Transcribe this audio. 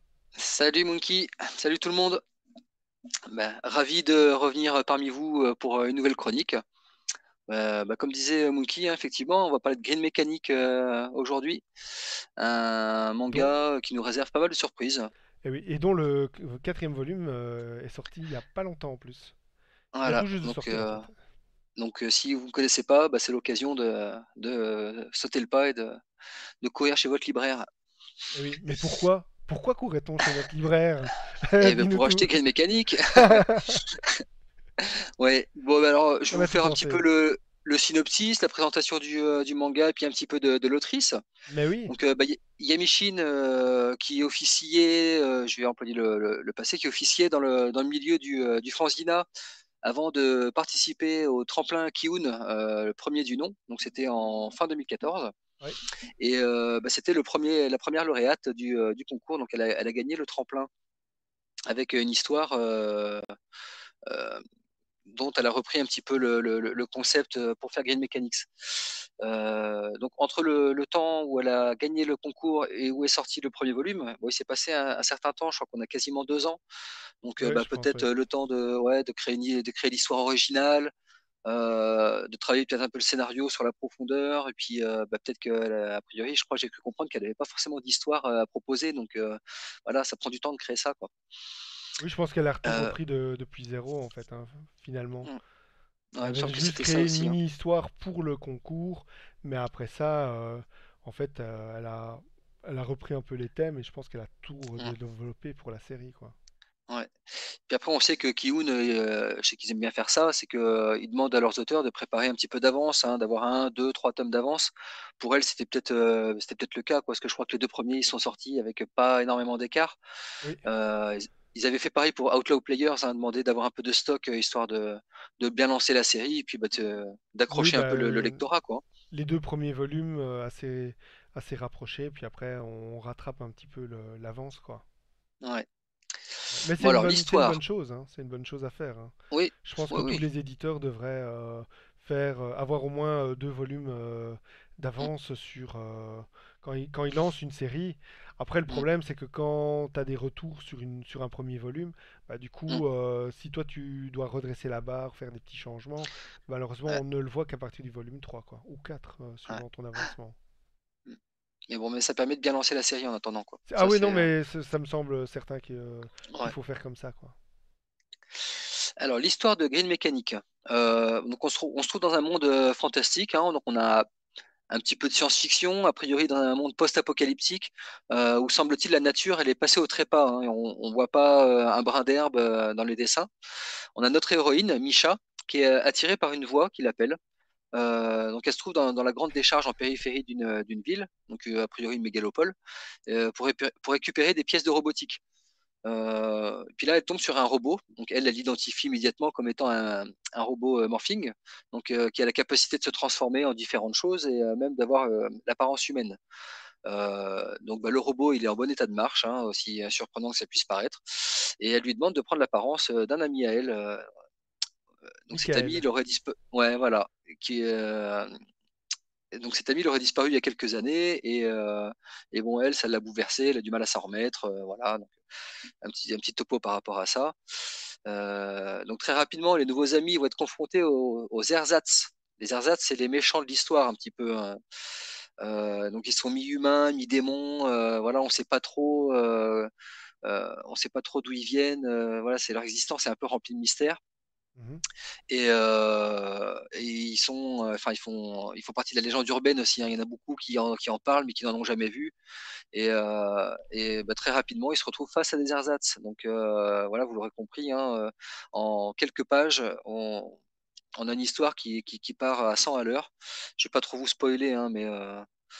Salut Monkey, salut tout le monde. Ben, ravi de revenir parmi vous pour une nouvelle chronique. Euh, ben, comme disait Monkey, hein, effectivement, on va parler de Green Mechanic euh, aujourd'hui, un manga qui nous réserve pas mal de surprises. eh oui, et dont le qu- quatrième volume euh, est sorti il y a pas longtemps en plus. Tout Voilà, juste donc, sortir en euh, fait. donc euh, si vous ne connaissez pas, ben, c'est l'occasion de, de sauter le pas et de, de courir chez votre libraire. Eh oui, mais pourquoi? Pourquoi courrait-on chez notre libraire? Et ben, pour acheter Green Mechanic, Ouais, bon, bah alors je vais vous faire un petit peu le, le synopsis, la présentation du, euh, du manga et puis un petit peu de, de l'autrice. Mais oui, Donc, euh, bah, Yamishin, euh, qui officiait, euh, je vais employer le, le- le passé, qui officiait dans le, dans le milieu du, du fanzina avant de participer au tremplin Kiun, le premier du nom. Donc, c'était en fin 2014. ouais, Et bah, c'était le premier, la première lauréate du, du concours. Donc, elle a, elle a gagné le tremplin avec une histoire. euh, dont elle a repris un petit peu le, le- le concept euh, pour faire Green Mechanics. Euh, donc entre le, le temps où elle a gagné le concours et où est sorti le premier volume, bon, il s'est passé un, un certain temps, je crois qu'on a quasiment deux ans. Donc euh, ouais, bah, peut-être le temps de, ouais, de créer une- de créer l'histoire originale, euh, de travailler peut-être un peu le scénario sur la profondeur, et puis euh, bah, peut-être qu'a priori, je crois que j'ai cru comprendre qu'elle n'avait pas forcément d'histoire à proposer, donc voilà, ça prend du temps de créer ça, quoi. Oui, je pense qu'elle a Euh, repris de- depuis zéro en fait, hein, finalement. hmm, Elle ouais, avait juste créé une aussi. hein. mini-histoire pour le concours, mais après ça, euh, en fait, euh, elle a, elle a repris un peu les thèmes et je pense qu'elle a tout Hmm, redéveloppé pour la série, quoi. ouais. Puis après, on sait que Kiun, euh, je sais qu'ils aiment bien faire ça, c'est qu'ils demandent à leurs auteurs de préparer un petit peu d'avance, hein, d'avoir un, deux, trois tomes d'avance. Pour elle, c'était peut-être euh, c'était peut-être le cas, quoi, parce que je crois que les deux premiers, ils sont sortis avec pas énormément d'écart. Oui, Euh, ils, ils avaient fait pareil pour Outlaw Players, hein, demander d'avoir un peu de stock, euh, histoire de, de bien lancer la série, et puis bah, oui, d'accrocher un bah, peu le, le euh, lectorat, quoi. les deux premiers volumes euh, assez, assez rapprochés, puis après on rattrape un petit peu l'avance, quoi. Ouais. Mais c'est Bon, une bonne, une chose, hein, c'est une bonne chose à faire, hein. Oui, Je pense que tous les éditeurs devraient euh, faire, euh, avoir au moins euh, deux volumes d'avance sur quand ils, quand ils lancent une série. Après, le mm, problème, c'est que quand tu as des retours sur une, sur un premier volume, bah, du mm. coup, euh, si toi tu dois redresser la barre, faire des petits changements, malheureusement, Ouais, on ne le voit qu'à partir du volume 3 quoi, ou 4 euh, ouais. suivant ton avancement. Mm. Mais bon, mais ça permet de bien lancer la série en attendant, quoi. Ah Ça, oui, non, euh, mais ça, ça me semble certain euh, qu'il Ouais. faut faire comme ça, quoi. Alors, l'histoire de Green Mechanic. Euh, donc, on se trouve, on se trouve dans un monde euh, fantastique. hein. donc, on a un petit peu de science-fiction, a priori dans un monde post-apocalyptique, euh, où semble-t-il la nature, elle est passée au trépas. hein, on ne voit pas euh, un brin d'herbe euh, dans les dessins. On a notre héroïne, Misha, qui est attirée par une voix qui l'appelle. Euh, donc, elle se trouve dans, la grande décharge en périphérie d'une ville, donc a priori une mégalopole, pour récupérer des pièces de robotique. Euh, puis là, elle tombe sur un robot. Donc elle, elle l'identifie immédiatement comme étant un, un robot euh, morphing, donc euh, qui a la capacité de se transformer en différentes choses et même d'avoir l'apparence humaine. Donc bah, le robot, il est en bon état de marche, hein, aussi surprenant que ça puisse paraître. Et elle lui demande de prendre l'apparence d'un ami à elle. donc cet ami, il aurait disparu. Ouais, voilà. Qui, donc cet ami, il aurait disparu il y a quelques années et, euh, bon, elle, ça l'a bouleversée, elle a du mal à s'en remettre, euh, voilà. Un petit, un topo par rapport à ça. Euh, donc très rapidement, les nouveaux amis vont être confrontés aux, aux ersatz. Les ersatz, c'est les méchants de l'histoire un petit peu. hein. Donc ils sont mi-humains, mi-démons. voilà, on sait pas trop, sait pas trop d'où ils viennent. voilà, c'est leur existence est un peu remplie de mystères. Mhm. Et, euh, et ils sont, euh, enfin ils font, ils font partie de la légende urbaine aussi. hein. Il y en a beaucoup qui en, parlent mais qui n'en ont jamais vu. Et, euh, bah, très rapidement, ils se retrouvent face à des ersatz. Donc voilà, vous l'aurez compris, hein, en quelques pages, on, a une histoire qui, part à 100 à l'heure. Je vais pas trop vous spoiler, hein, mais,